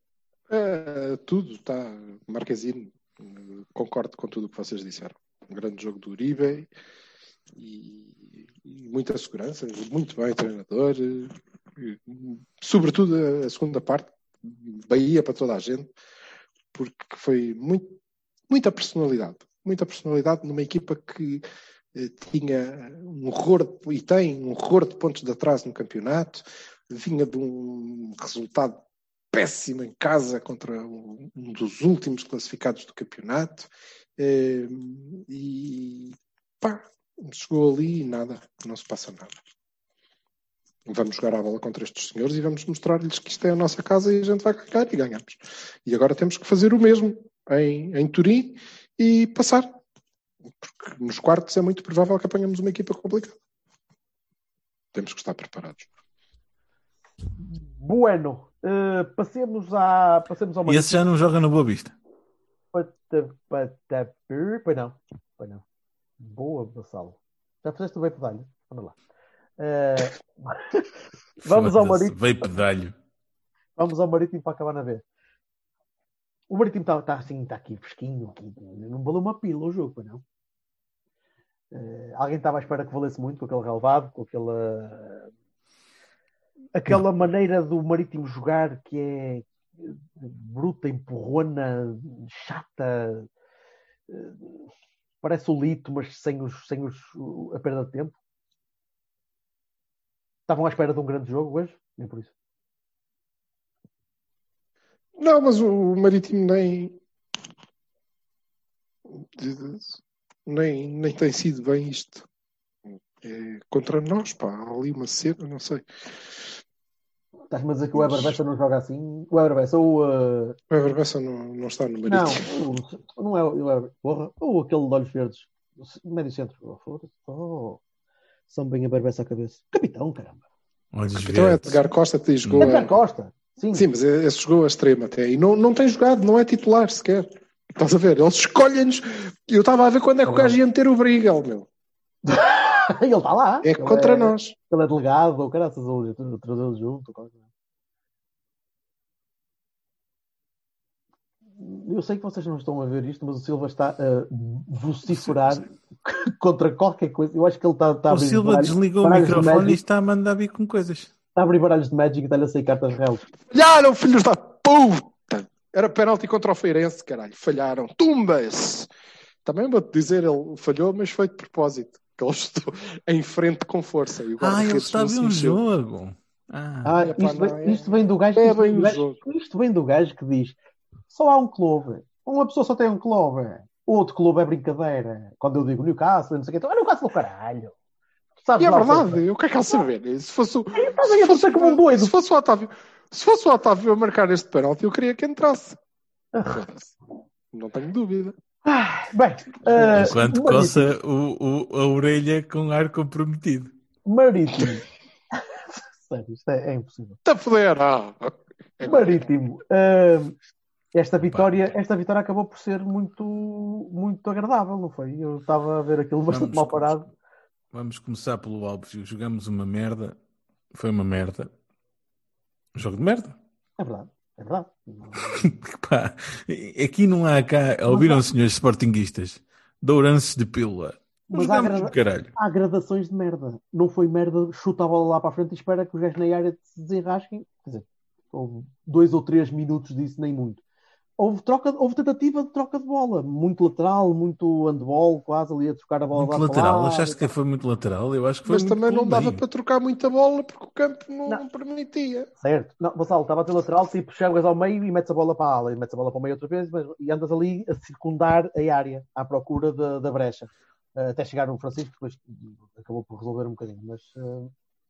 É, tudo está Marquezine. Concordo com tudo o que vocês disseram. Um grande jogo do Uribe e, e muita segurança, muito bem treinador, e, sobretudo a, a segunda parte, Bahia para toda a gente, porque foi muito, muita personalidade, muita personalidade numa equipa que tinha um horror e tem um horror de pontos de atraso no campeonato, vinha de um resultado péssimo em casa contra um dos últimos classificados do campeonato eh, e pá, chegou ali e nada, não se passa nada. Vamos jogar a bola contra estes senhores e vamos mostrar-lhes que isto é a nossa casa e a gente vai ganhar e ganhamos. E agora temos que fazer o mesmo em, em Turim e passar. Porque nos quartos é muito provável que apanhamos uma equipa complicada. Temos que estar preparados. Bueno. eh, passemos, à, passemos ao E esse já não joga no Boa Vista. Pois não. Pois não. Boa, Vassalo. Já fizeste o bem pedalho? Vamos lá. Eh, Vamos ao Marítimo. Veio pedalho. Vamos ao Marítimo para acabar na vez. O Marítimo está tá assim, está aqui fresquinho. Aqui. Não valeu uma pila o jogo, pois não? Eh, alguém estava à espera que valesse muito com aquele relevado, com aquela aquela maneira do Marítimo jogar que é bruta, empurrona, chata, eh, parece o Lito, mas sem, os, sem os, a perda de tempo. Estavam à espera de um grande jogo hoje, nem por isso. Não, mas o Marítimo nem. Nem, nem tem sido bem isto. É contra nós, pá. Há ali uma cena, não sei. Estás-me a dizer que o Weber Bessa não joga assim? O Weber Bessa, ou. uh, O Weber Bessa não, não está no Não, Marítimo. o- não é o Weber. Porra. Ou aquele de olhos verdes. Médio centro. Oh, foda-se. Oh. São bem a Bessa à cabeça. Capitão, caramba. Olhos Então é verdes. Edgar Costa que jogou. Edgar a- Costa. Sim. Sim, mas esse jogou a extrema até. E não, não tem jogado, não é titular sequer. Estás a ver? Eles escolhem-nos. Eu estava a ver quando é que o gajo ia meter o Brigel, meu. Ele está lá. É Ele contra nós. Ele é delegado, ou caraças, ou trazê-lo junto. ou qualquer coisa. Eu sei que vocês não estão a ver isto, mas o Silva está a vociferar contra qualquer coisa. Eu acho que ele está, está a O Silva baralhos- desligou o baralhos de microfone e está a mandar vir com coisas. Está a abrir baralhos de Magic e está-lhe a sair cartas reais. Falharam, filhos da puta! Era penalti contra o Feirense, caralho. Falharam. Tumbas! Também vou-te dizer, ele falhou, mas foi de propósito. Que ele estou em frente com força. E o Ah, ele está a ver se um jogo. Ah, Ah, isto, vem, é- isto vem do gajo, é isto, vem do gajo isto vem do gajo que diz só há um clube. Uma pessoa só tem um clube. Outro clube é brincadeira. Quando eu digo Newcastle, não sei o que, então é Newcastle, caralho. Sabes E é lá o que verdade, eu quero cá saber. Se fosse a torcer como um doido. se fosse o Otávio, se fosse o Otávio a marcar este pênalti, eu queria que entrasse. Não tenho dúvida. Ah, Bem, ah, enquanto Marítimo. coça o, o- a orelha com ar comprometido. Marítimo. Sério, isto é, é impossível. Está a foder. Ah. Marítimo. ah, esta vitória, esta vitória acabou por ser muito, muito agradável, não foi? Eu estava a ver aquilo bastante Vamos mal parado. Vamos começar pelo óbvio. Jogamos uma merda. Foi uma merda. Um jogo de merda. É verdade, é verdade. Pá, aqui não há cá. Ouviram, senhores sportinguistas? Douranços de pílula. Mas há caralho. Há gradações de merda. Não foi merda, chuta a bola lá para a frente e espera que os gajos na área se desenrasquem. Quer dizer, houve dois ou três minutos disso, nem muito. Houve, troca, houve tentativa de troca de bola. Muito lateral, muito handball, quase ali a trocar a bola Muito lateral. lá. Achaste que foi muito lateral? Eu acho que foi Mas muito também não dava meio. para trocar muita bola porque o campo não, Não. permitia. Certo. Não, Vassal, estava a ter lateral, tipo, chegas ao meio e metes a bola para a ala, e metes a bola para o meio outra vez, mas, e andas ali a circundar a área, à procura da, da brecha. Eh, até chegar o Francisco, depois acabou por resolver um bocadinho, mas eh,